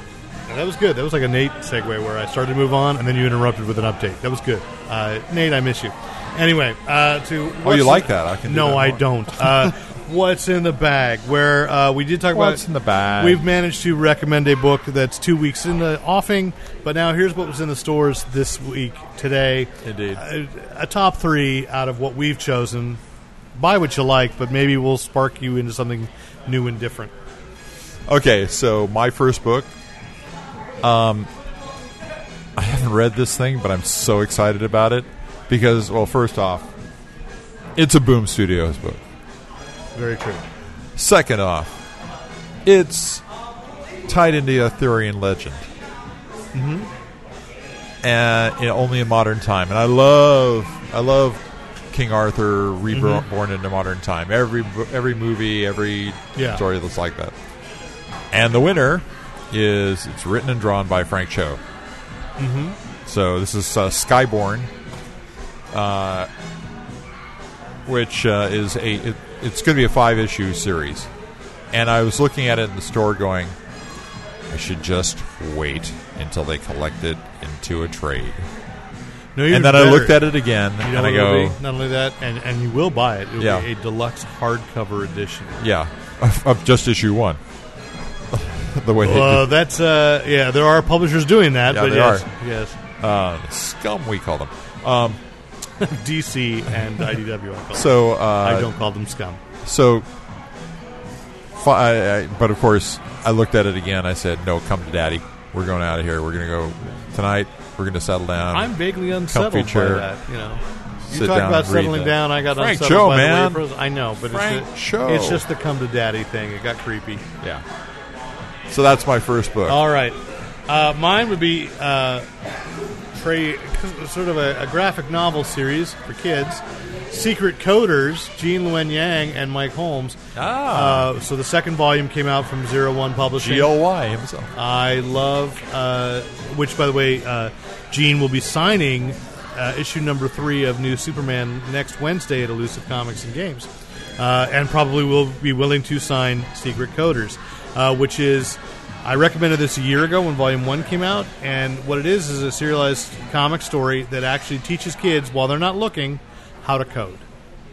Now, that was good. That was like a Nate segue where I started to move on, and then you interrupted with an update. That was good. Uh, Nate, I miss you. Anyway, uh, to Oh, you what's like in- that? I can do No, that I more. don't. Uh, what's in the bag? Where uh, we did talk What's about in the bag? We've managed to recommend a book that's two weeks in the offing, but now here's what was in the stores this week today. Indeed. a, a top three out of what we've chosen. Buy what you like, but maybe we'll spark you into something new and different. Okay, so my first book. Um, I haven't read this thing, but I'm so excited about it because, well, first off, it's a Boom Studios book. Very true. Second off, it's tied into the Arthurian legend. Mm-hmm. And you know, only in modern time. And I love, I love King Arthur reborn born into modern time. Every bo- every movie, every Yeah. story that's like that. And the winner is it's written and drawn by Frank Cho. Mm-hmm. So this is uh, Skyborn, uh, which uh, is a it, it's going to be a five issue series. And I was looking at it in the store, going, I should just wait until they collect it into a trade. No, And then I looked at it again, You and know I what it'll go, be? not only that, and, and you will buy it. It'll Yeah. be a deluxe hardcover edition. yeah, of, of just issue one. the way they did Well, that's uh, yeah. There are publishers doing that, Yeah, but they yes, are. yes, uh, scum, we call them. DC and IDW. I call them. So uh, I don't call them scum. So, fi- I, I, but of course, I looked at it again. I said, "No, come to Daddy. We're going out of here. We're going to go tonight. We're going to settle down." I'm vaguely unsettled by chair. that. You know, you Sit talk down about and read settling that. down. I got Frank unsettled Cho, by the way man. it was- I know, but Frank it's the, Cho. It's just the come to daddy thing. It got creepy. yeah. So that's my first book. All right. Uh, mine would be uh, Trey, sort of a, a graphic novel series for kids. Secret Coders, Gene Luen Yang and Mike Holmes. Ah. Uh, so the second volume came out from Zero One Publishing. G O Y himself. I love, uh, which by the way, uh, Gene will be signing uh, issue number three of New Superman next Wednesday at Elusive Comics and Games, uh, and probably will be willing to sign Secret Coders, uh, which is. I recommended this a year ago when Volume 1 came out, and what it is is a serialized comic story that actually teaches kids, while they're not looking, how to code.